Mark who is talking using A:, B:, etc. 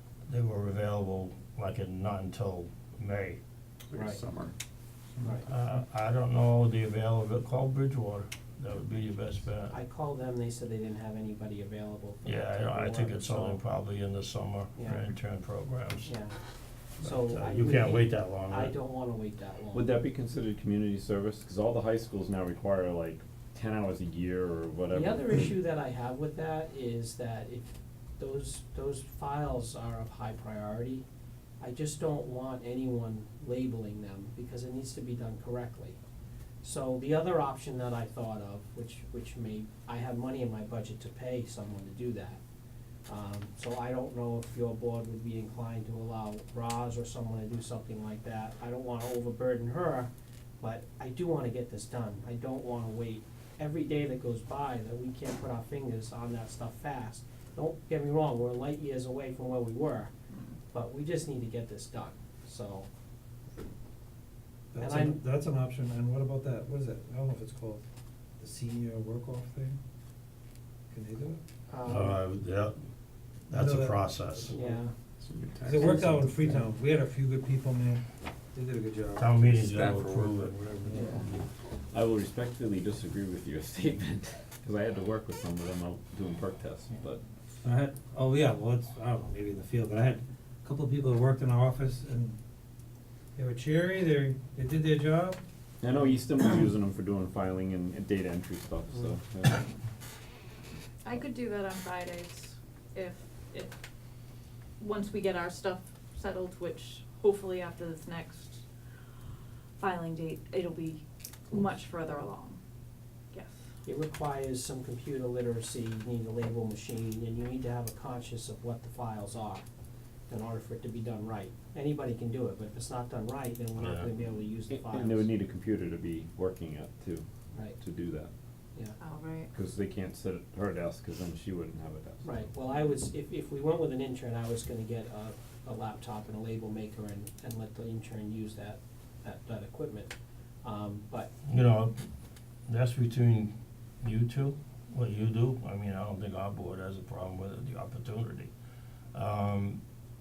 A: they were available like in, not until May.
B: Like a
C: Right.
B: summer.
C: Right.
A: Uh, I don't know the availability, call Bridgewater, that would be your best bet.
C: I called them, they said they didn't have anybody available for that
A: Yeah, I
C: type
A: don't-
C: of
A: I think
C: work,
A: it's
C: so-
A: only probably in the summer for
C: Yeah.
A: intern programs.
C: Yeah,
A: But,
C: so
A: uh,
C: I
A: You
C: would
A: can't
C: be-
A: wait that long,
C: I
A: right?
C: don't wanna wait that long.
D: Would that be considered community service? Because all the high schools now require like ten hours a year or whatever.
C: The other issue that I have with that is that if those, those files are of high priority, I just don't want anyone labeling them because it needs to be done correctly. So the other option that I thought of, which, which may, I have money in my budget to pay someone to do that. Um, so I don't know if your board would be inclined to allow Roz or someone to do something like that. I don't wanna overburden her, but I do wanna get this done. I don't wanna wait every day that goes by that we can't put our fingers on that stuff fast. Don't get me wrong, we're light years away from where we were, but we just need to get this done, so.
E: That's
C: And
E: an,
C: I'm-
E: that's an option, and what about that, what is it, I don't know if it's called, the senior work off thing? Can they do it?
C: um,
A: Uh, yeah, that's
E: know
A: a
E: that-
A: process.
C: Yeah,
B: So your
E: 'Cause it worked out in
B: taxes and-
E: Freetown, we had a few good people, man, they did a good job.
A: Town meeting's
B: Staff
A: gonna
B: or
A: approve
B: work,
A: it.
B: whatever.
E: Yeah.
D: I will respectfully disagree with your statement, because I had to work with some of them out doing perk tests, but.
E: I had, oh yeah, well, it's, I don't know, maybe in the field, but I had a couple of people that worked in our office and they were cheery, they, they did their job.
D: I know Easton was using them for doing filing and and data entry stuff, so. yeah.
C: Mm.
F: I could do that on Fridays if, if, once we get our stuff settled, which hopefully after this next filing date, it'll be much further along, yes.
C: it requires some computer literacy, you need to label machine, and you need to have a conscious of what the files are in order for it to be done right. Anybody can do it, but if it's not done right, then we're not
A: Yeah.
C: gonna be able to use the
D: And-
C: files.
D: And they would need a computer to be working at too,
C: Right,
D: to do that,
C: yeah.
F: All right.
D: because they can't sit at her desk, because then she wouldn't have a desk.
C: Right, well, I was, if, if we went with an intern, I was gonna get a, a laptop and a label maker and, and let the intern use that, that, that equipment. Um, but,
A: You know, that's between you two, what you do, I mean, I don't think our board has a problem with it, the opportunity. Um,